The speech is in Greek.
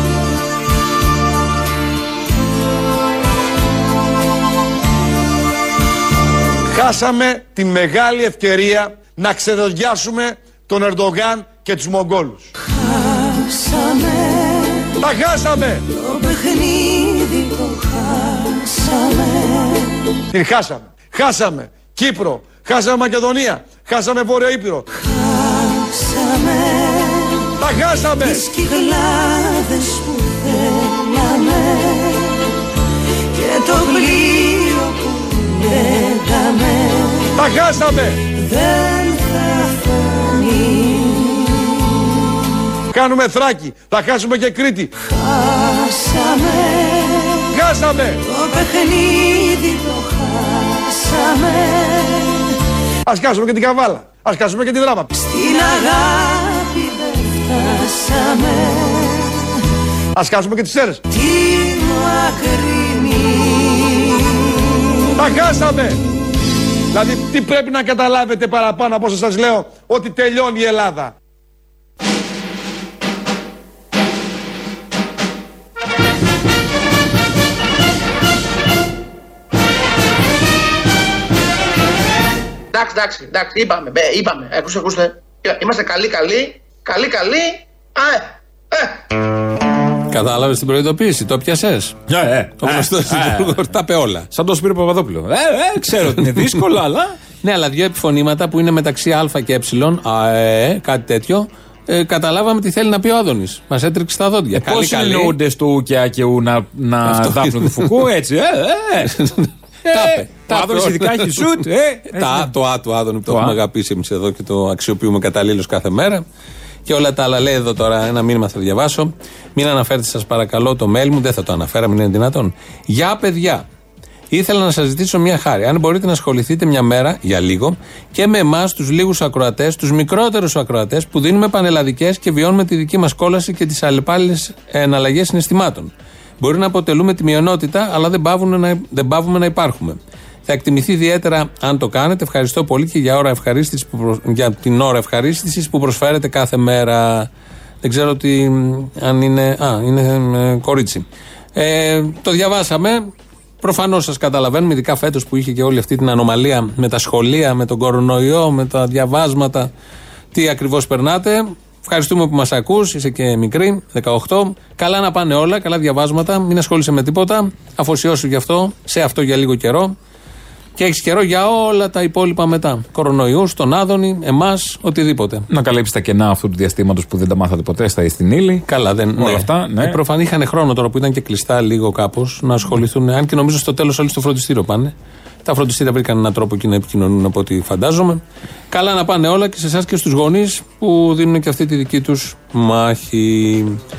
Χάσαμε τη μεγάλη ευκαιρία να ξεδοδιάσουμε τον Ερντογάν και τους Μογγόλους. Χάσαμε Τα χάσαμε! το παιχνίδι το χάσαμε Την χάσαμε. Χάσαμε Κύπρο, χάσαμε Μακεδονία, χάσαμε Βόρειο Ήπειρο. Χάσαμε Τα χάσαμε! τις κυκλάδες που θέλαμε Και το πλοίο που λέγαμε Τα χάσαμε! Δεν θα φανεί Κάνουμε Θράκη, θα χάσουμε και Κρήτη. Χάσαμε Χάσαμε! το παιχνίδι το χάσαμε Ας χάσουμε και την Καβάλα, ας χάσουμε και την Δράμα. Στην αγάπη δεν φτάσαμε Ας χάσουμε και τις Σέρες. Τη μακρινή Τα χάσαμε! Δηλαδή τι πρέπει να καταλάβετε παραπάνω από όσα σας λέω ότι τελειώνει η Ελλάδα. Εντάξει, εντάξει, εντάξει, είπαμε, μπε, είπαμε. Ακούστε, ε, ακούστε. Είμαστε καλοί, καλοί, καλοί, καλοί. Α, ε, ε. Κατάλαβε την προειδοποίηση, το πιασέ. Ε, ε, Ο γνωστό ε, ε, Υπουργό τα είπε όλα. Σαν το Σπύρο Παπαδόπουλο. Ε, ε, ξέρω ότι είναι δύσκολο, αλλά. Ναι, αλλά δύο επιφωνήματα που είναι μεταξύ Α και Ε, ΑΕ, κάτι τέτοιο, ε, καταλάβαμε τι θέλει να πει ο Άδωνη. Μα έτριξε τα δόντια. Πώ συνεννοούνται στο ουκιά και ου να, να Ε, Αυτό. δάπνουν του φουκού, έτσι. Ε, ε, ε. Τα είπε. Τα άδωνε Ε, ειδικά έχει σουτ. ε, έτσι. Τα, το Α του Άδωνη που το, Το έχουμε Α. αγαπήσει εμεί εδώ και το αξιοποιούμε καταλήλω κάθε μέρα. Και όλα τα άλλα λέει εδώ τώρα ένα μήνυμα θα διαβάσω. Μην αναφέρετε σα παρακαλώ το mail μου, δεν θα το αναφέραμε, είναι δυνατόν. Γεια παιδιά. Ήθελα να σα ζητήσω μια χάρη. Αν μπορείτε να ασχοληθείτε μια μέρα, για λίγο, και με εμά, του λίγου ακροατέ, του μικρότερου ακροατέ που δίνουμε πανελλαδικέ και βιώνουμε τη δική μα κόλαση και τι αλλεπάλληλε εναλλαγέ συναισθημάτων. Μπορεί να αποτελούμε τη μειονότητα, αλλά δεν πάβουμε να, δεν πάβουμε να υπάρχουμε. Θα εκτιμηθεί ιδιαίτερα αν το κάνετε. Ευχαριστώ πολύ και για, ώρα ευχαρίστησης που προ- για την ώρα ευχαρίστηση που προσφέρετε κάθε μέρα. Δεν ξέρω τι, μ, αν είναι. Α, είναι ε, κορίτσι. Ε, το διαβάσαμε. Προφανώ σα καταλαβαίνουμε, ειδικά φέτο που είχε και όλη αυτή την ανομαλία με τα σχολεία, με τον κορονοϊό, με τα διαβάσματα. Τι ακριβώ περνάτε. Ευχαριστούμε που μα ακού. Είσαι και μικρή, 18. Καλά να πάνε όλα, καλά διαβάσματα. Μην ασχολείσαι με τίποτα. Αφοσιώσου γι' αυτό, σε αυτό για λίγο καιρό. Και έχει καιρό για όλα τα υπόλοιπα μετά. Κορονοϊού, τον Άδωνη, εμά, οτιδήποτε. Να καλύψει τα κενά αυτού του διαστήματο που δεν τα μάθατε ποτέ στα στην ύλη. Καλά, δεν. Όλα αυτά, ναι. Ε, προφανή είχαν χρόνο τώρα που ήταν και κλειστά λίγο κάπω να ασχοληθούν. Αν και νομίζω στο τέλο όλοι στο φροντιστήριο πάνε. Τα φροντιστήρια βρήκαν έναν τρόπο εκεί να επικοινωνούν από ό,τι φαντάζομαι. Καλά να πάνε όλα και σε εσά και στου γονεί που δίνουν και αυτή τη δική του μάχη.